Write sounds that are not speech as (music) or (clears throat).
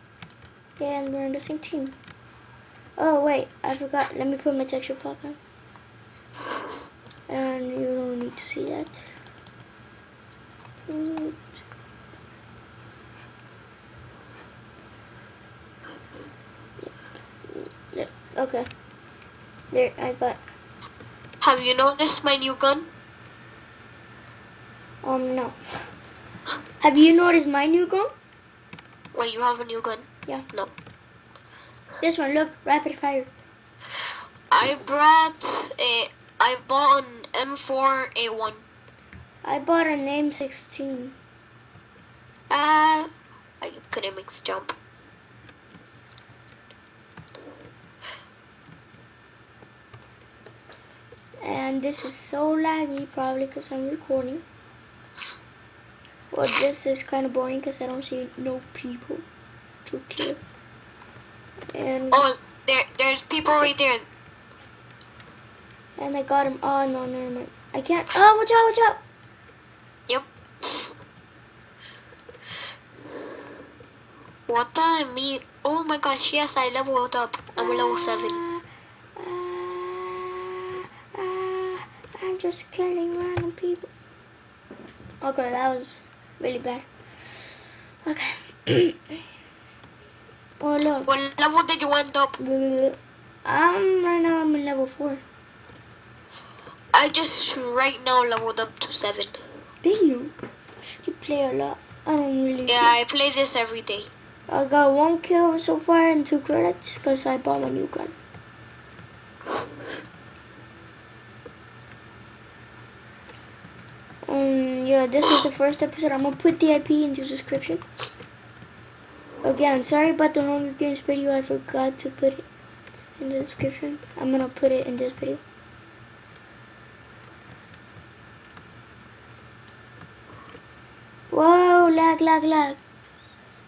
And we're in the same team. Oh wait, I forgot. Let me put my texture pack on. And you don't need to see that. Okay. There, I got. Have you noticed my new gun? Um, no. Have you noticed my new gun? Wait, you have a new gun? Yeah. No. This one, look, rapid fire. I brought a. I bought an M4A1. I bought an M16. Uh, I couldn't make the jump. And this is so laggy, probably because I'm recording. Well, this is kind of boring because I don't see no people to kill. And Oh, there, there's people right there. and I got him. Oh no, never mind. I can't. Oh, watch out, watch out! Yep. What the mean? Oh my gosh, yes, I leveled up. I'm a level 7. Ah, ah, ah, I'm just killing random people. Okay, that was really bad. Okay. (clears throat) oh look. What level did you end up? Um, right now I'm in level four. I just right now leveled up to 7. Did you? You play a lot. I don't really. Yeah, I play this every day. I got one kill so far and two credits because I bought my new gun. Um, yeah, this is the first episode. I'm gonna put the IP in the description. Again, sorry about the Hunger Games video. I forgot to put it in the description. I'm gonna put it in this video. Whoa, lag, lag, lag.